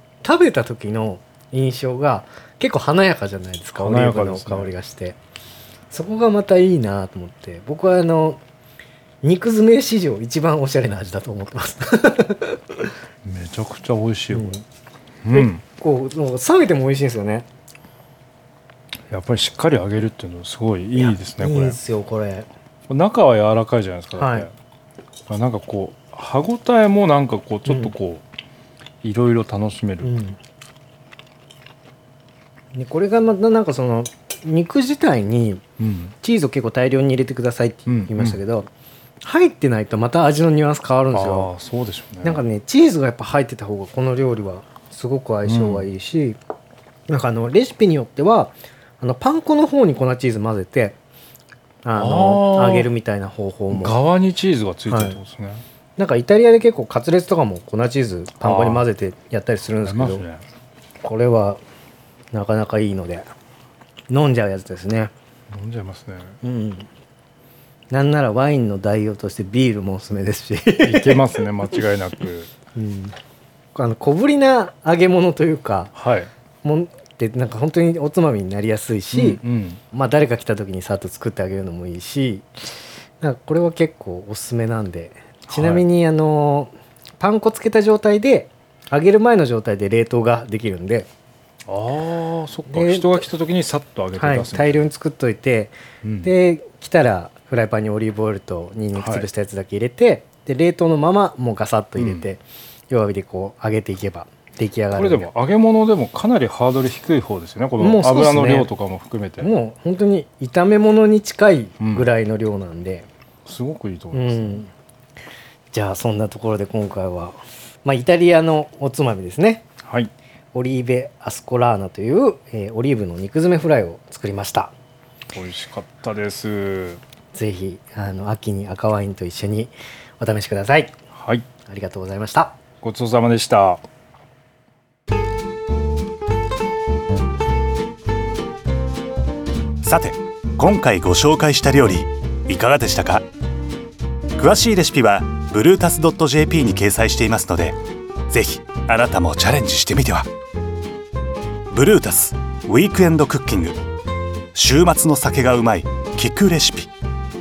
食べた時の印象が結構華やかじゃないですかオリーブの香りがして、そこがまたいいなと思って。僕はあの肉詰め史上一番おしゃれな味だと思ってます。めちゃくちゃ美味しいよ。うん。これうん、こうなんか冷めても美味しいんですよねやっぱりしっかり揚げるっていうのすごいいいですねこれ。いいですよこれ。中は柔らかいじゃないですかはいまあなんかこう歯ごたえもなんかこうちょっとこう、いろいろ楽しめる、うん。でこれがまたなんかその肉自体にうん。チーズを結構大量に入れてくださいって言いましたけど、入ってないとまた味のニュアンス変わるんですよ。ああそうでしょうね。なんかねチーズがやっぱ入ってた方がこの料理はすごく相性がいいし、なんかあのレシピによってはあのパン粉の方に粉チーズ混ぜてあの揚げるみたいな方法も。側にチーズがついてるってことですね、なんかイタリアで結構カツレツとかも粉チーズパン粉に混ぜてやったりするんですけど、ねこれはなかなかいいので飲んじゃうやつですね。飲んじゃいますね。うん。なんならワインの代用としてビールもおすすめですし。いけますね間違いなく。うん。あの小ぶりな揚げ物というかはい。もんってなんか本当におつまみになりやすいし、うんうん。まあ誰か来た時にさっと作ってあげるのもいいしなんかこれは結構おすすめなんでちなみにあの、パン粉つけた状態で揚げる前の状態で冷凍ができるんで、ああそっか。で人が来た時にさっと揚げてはい大量に作っといて、うん。で来たらフライパンにオリーブオイルとニンニク潰したやつだけ入れて、で冷凍のままもうガサッと入れて、弱火でこう揚げていけば出来上がこる。んれでも揚げ物でもかなりハードル低い方ですよねこの油の量とかも含めて、もう本当に炒め物に近いぐらいの量なんで、すごくいいとう思います、ん。じゃあそんなところで今回は、まあ、イタリアのおつまみですね。はい。オリーベ・アスコラーナという、えーオリーブの肉詰めフライを作りました。美味しかったです。ぜひあの秋に赤ワインと一緒にお試しください。はい。ありがとうございました。ごちそうさまでしたさて今回ご紹介した料理いかがでしたか？詳しいレシピはブルータス .jp に掲載していますのでぜひあなたもチャレンジしてみては。ブルータスウィークエンドクッキング。週末の酒がうまい聞くレシピ。